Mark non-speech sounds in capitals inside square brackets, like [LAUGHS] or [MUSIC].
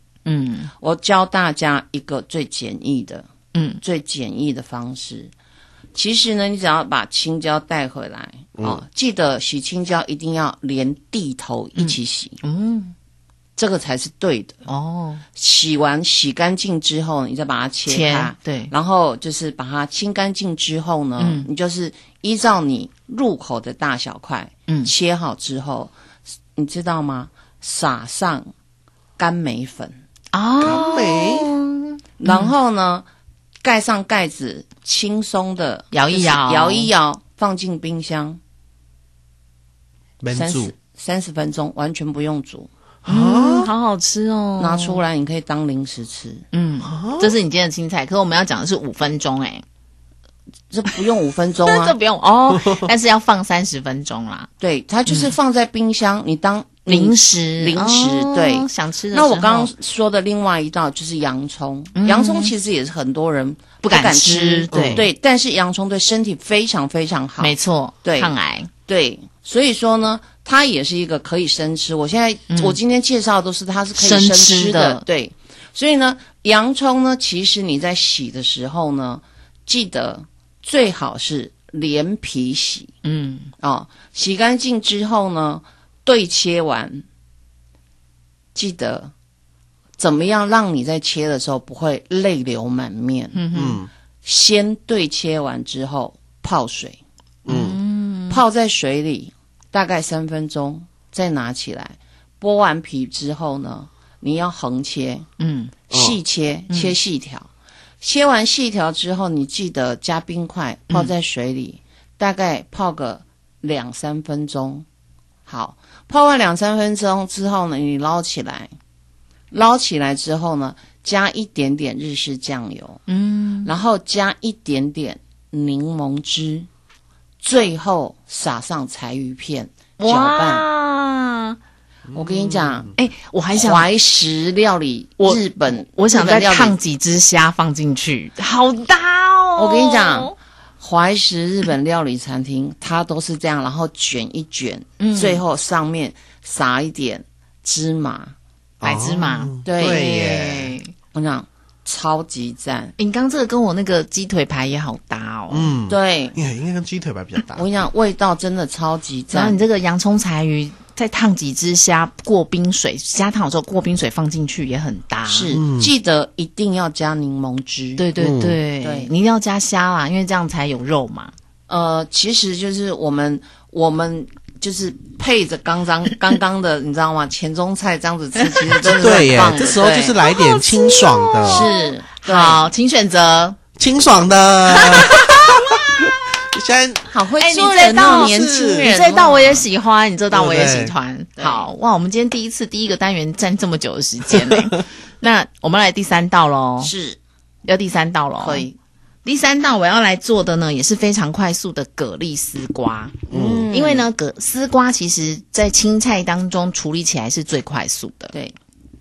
嗯我教大家一个最简易的、嗯最简易的方式。其实呢，你只要把青椒带回来哦，记得洗青椒一定要连地头一起洗，嗯，这个才是对的。哦，洗完洗干净之后，你再把它切开钱，对，然后就是把它清干净之后呢，嗯你就是依照你入口的大小块，嗯切好之后，你知道吗？撒上干梅粉，哦啊，美嗯然后呢，盖上盖子，轻松的摇一摇摇一摇，放进冰箱门三主十三十分钟，完全不用煮，嗯，好好吃哦，拿出哦来你可以当零食吃，嗯，这是你今天的青菜，可我们要讲的是五分钟，哎，这不用五分钟啊 [LAUGHS] 这，不用 [LAUGHS] 哦，但是要放三十分钟啦，对，它就是放在冰箱，你当零食，零食哦对想吃的时那候。嗯我刚刚说的另外一道就是洋葱，洋葱其实也是很多人不敢敢吃对对，但是洋葱对身体非常非常好，没错，对抗癌，对，所以说呢，它也是一个可以生吃。我现在、我今天介绍的都是它是可以嗯生生吃吃的对，所以呢，洋葱呢，其实你在洗的时候呢，记得最好是连皮洗嗯，哦，洗干净之后呢，对切完，记得怎么样让你在切的时候不会泪流满面。嗯嗯，先对切完之后泡水，嗯，泡在水里大概三分钟，再拿起来，剥完皮之后呢，你要横切，嗯，细切，切细条。切完细条之后，你记得加冰块，嗯泡在水里，大概泡个两三分钟。好，泡完两三分钟之后呢，你捞起来，捞起来之后呢，加一点点日式酱油，嗯，然后加一点点柠檬汁，最后撒上柴鱼片搅拌。哇，我跟你讲，哎，我还想，怀石料理，我日本，我想日再本料理烫几只虾放进去，好大我跟你讲，怀石日本料理餐厅，它都是这样，然后卷一卷，嗯最后上面撒一点芝麻。白芝麻哦对对耶，我讲超级赞，哎诶你刚刚这个跟我那个鸡腿排也好搭哦。嗯，对应该应该跟鸡腿排比较搭我。跟你讲，味道真的超级然后赞你。这个洋葱柴鱼，再烫几只虾，过冰水，虾烫好之后过冰水放进去也很搭。是，记得一定要加柠檬汁。，对对对，对你一定要加虾啦，因为这样才有肉嘛。呃，其实就是我们我们就是配着刚刚刚刚的，你知道吗？前中菜这样子吃，其实真的是对很耶棒，的。这时候就是哦来点清爽的，对哦是好，请选择。清 [LAUGHS] 爽的。现在好会哎你做这人哦，道年轻是你人哦。这道我也喜欢，你这道我也对喜欢。好哇，我们今天第一次第一个单元占这么久的时间呢、 [LAUGHS] 那我们来第三道喽，哦是要第三道喽。可以，第三道我要来做的呢，也是非常快速的蛤蜊丝瓜。嗯因为呢，葛丝瓜其实在青菜当中处理起来是最快速的，对，嗯